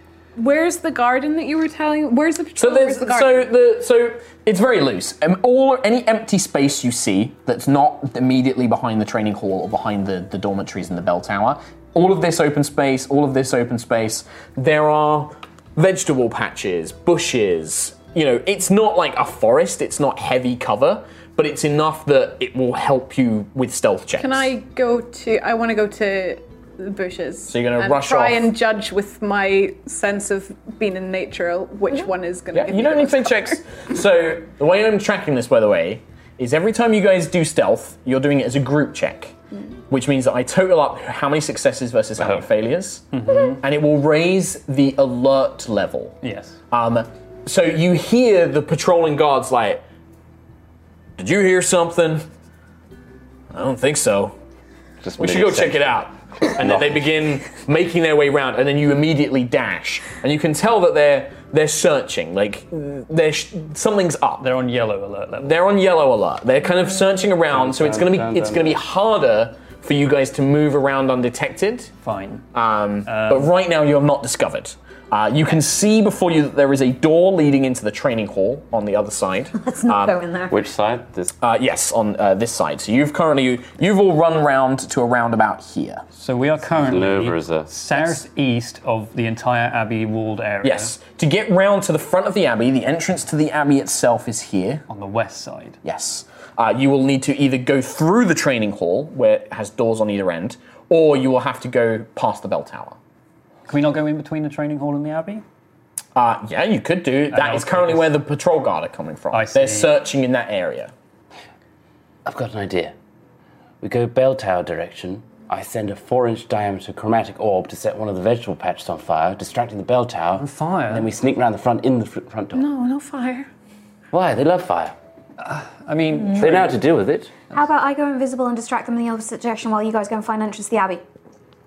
Where's the garden that you were telling? Where's the So patrol? there's Where's the so garden? the so it's very loose. Um, all any empty space you see that's not immediately behind the training hall or behind the, the dormitories and the bell tower. All of this open space, all of this open space. There are vegetable patches, bushes. You know, it's not like a forest. It's not heavy cover, but it's enough that it will help you with stealth checks. Can I go to? I want to go to the bushes. So you're gonna and rush try off. and judge with my sense of being in nature Mm-hmm. which one is gonna. Yeah, give you me don't the need to most make checks. So the way I'm tracking this, by the way, is every time you guys do stealth, you're doing it as a group check, which means that I total up how many successes versus how many failures, and it will raise the alert level. Yes. Um, so you hear the patrolling guards like, "Did you hear something?" I don't think so. Just We make should go a check sense. it out. And then they begin making their way round, and then you immediately dash, and you can tell that they're they're searching, like they're sh- something's up. They're on yellow alert level. They're on yellow alert. They're kind of searching around, so it's gonna be it's gonna be harder for you guys to move around undetected. Fine. Um, but right now, you have not discovered. Uh, you can see before you that there is a door leading into the training hall on the other side. Let's not go in there. Which side? This. Uh, yes, on uh, this side. So you've currently you've all run round to a roundabout here. So we are Lower is currently a- southeast of the entire abbey walled area. Yes. To get round to the front of the abbey, the entrance to the abbey itself is here. On the west side. Yes. Uh, you will need to either go through the training hall, where it has doors on either end, or you will have to go past the bell tower. Can we not go in between the training hall and the abbey? Uh, yeah, you could do. That know, is currently because- where the patrol guard are coming from. I They're see. searching in that area. I've got an idea. We go bell tower direction. I send a four-inch diameter chromatic orb to set one of the vegetable patches on fire, distracting the bell tower. On fire? And then we sneak round the front in the fr- front door. Oh, No, no fire. Why? They love fire. I mean, Mm. They know how to deal with it. How about I go invisible and distract them in the opposite direction while you guys go and find entrance to the abbey?